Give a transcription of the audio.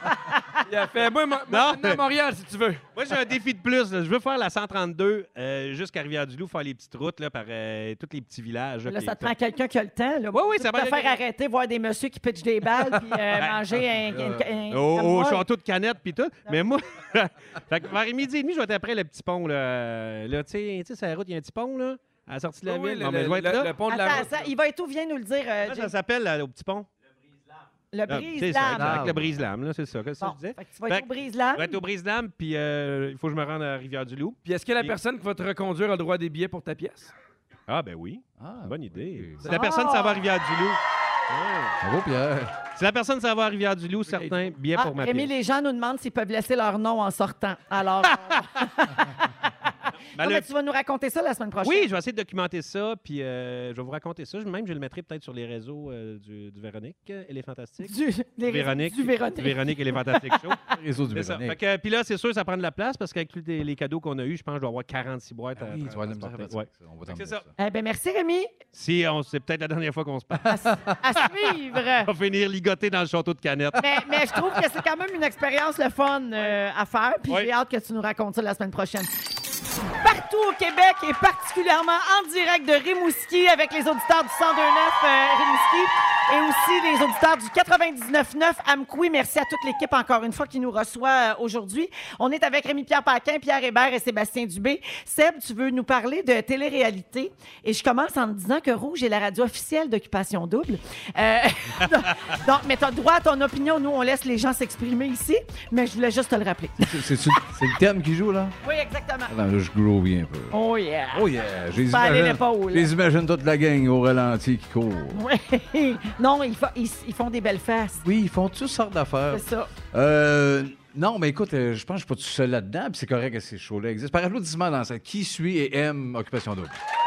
Il a fait, moi, moi, moi, je viens à Montréal, si tu veux. Moi, j'ai un défi de plus. là. Je veux faire la 132 euh, jusqu'à Rivière-du-Loup, faire les petites routes là, par euh, tous les petits villages. Là, puis- ça te prend quelqu'un qui a le temps. Là. oui, Tu ça peux va te aller- Ah, faire arrêter, voir des messieurs qui pitchent des balles, puis euh, manger un. un- un- au, au un- château de Canette puis tout. Mais moi, fait que vers midi et demi, je vais être après le petit pont. Là, là tu sais, tu sais, sur la route, il y a un petit pont là, à la sortie de la Oui, oui, ville. le- Bon, ben, je vais être le- là. le pont de la Ah Attends, ça- il va être où? Viens nous le dire. euh, Comment Jay. ça s'appelle là, le petit pont? le Ah, c'est brise ça, exact, Le lame brise-lame, là, c'est ça. Qu'est-ce que Bon, je disais? fait que tu vas être Fait au que- brise-lame. Je vais être au brise-lame, puis euh, il faut que je me rende à Rivière-du-Loup. Puis est-ce que la personne qui va te reconduire a le droit des billets pour ta pièce? Ah, ben oui. Bonne idée. Si la Ah! personne s'en va à Rivière-du-Loup. Bravo, Pierre. Si la personne s'en va à Rivière-du-Loup, certain, bien Ah, pour ma Rémi, pièce. les gens nous demandent s'ils peuvent laisser leur nom en sortant. Alors. euh, Ben, non, le- mais tu vas nous raconter ça la semaine prochaine. Oui, je vais essayer de documenter ça, puis euh, je vais vous raconter ça. Je- Même, je le mettrai peut-être sur les réseaux euh, du, du Véronique euh, et les Fantastiques. Du- les Véronique, réseaux du Véronique. et les Fantastiques Show. Réseau du C'est ça. Véronique. Fait que, euh, Puis là, c'est sûr, ça prend de la place parce qu'avec tous les, les cadeaux qu'on a eus, je pense que je dois avoir 46 boîtes. à, Ah oui, tu vas avoir de la transporter. misère avec Euh, ça. On va Fait que t'emmener c'est ça. Eh bien, merci, Rémi. Si on- c'est peut-être la dernière fois qu'on se parle. À suivre. on va finir ligoté dans le château de Canette. Ah, mais, mais je trouve que c'est quand même une expérience le fun euh, à faire. Puis j'ai hâte que tu nous racontes ça la semaine prochaine. partout au Québec et particulièrement en direct de Rimouski avec les auditeurs du 1029 euh, Rimouski et aussi les auditeurs du 99.9 Amqui. Merci à toute l'équipe encore une fois qui nous reçoit euh, aujourd'hui. On est avec Rémi-Pierre Paquin, Pierre Hébert et Sébastien Dubé. Seb, tu veux nous parler de télé-réalité et je commence en te disant que Rouge est la radio officielle d'Occupation Double. Euh, donc, mais t'as droit à ton opinion. Nous, on laisse les gens s'exprimer ici, mais je voulais juste te le rappeler. C'est- C'est c'est le thème qui joue, là? Oui, exactement. Attends, là, je groggy un peu. Oh yeah! Oh yeah! Je les Pas aller imagine- l'épaule. je les imagine toute la gang au ralenti qui court. Oui. Non, ils, fa- ils- ils font des belles faces. Oui, ils font toutes sortes d'affaires. C'est ça. Euh, non, mais écoute, euh, je pense que je suis pas tout seul là-dedans, puis c'est correct que ces shows-là existent. Par applaudissement dans ça, qui suit et aime Occupation Double?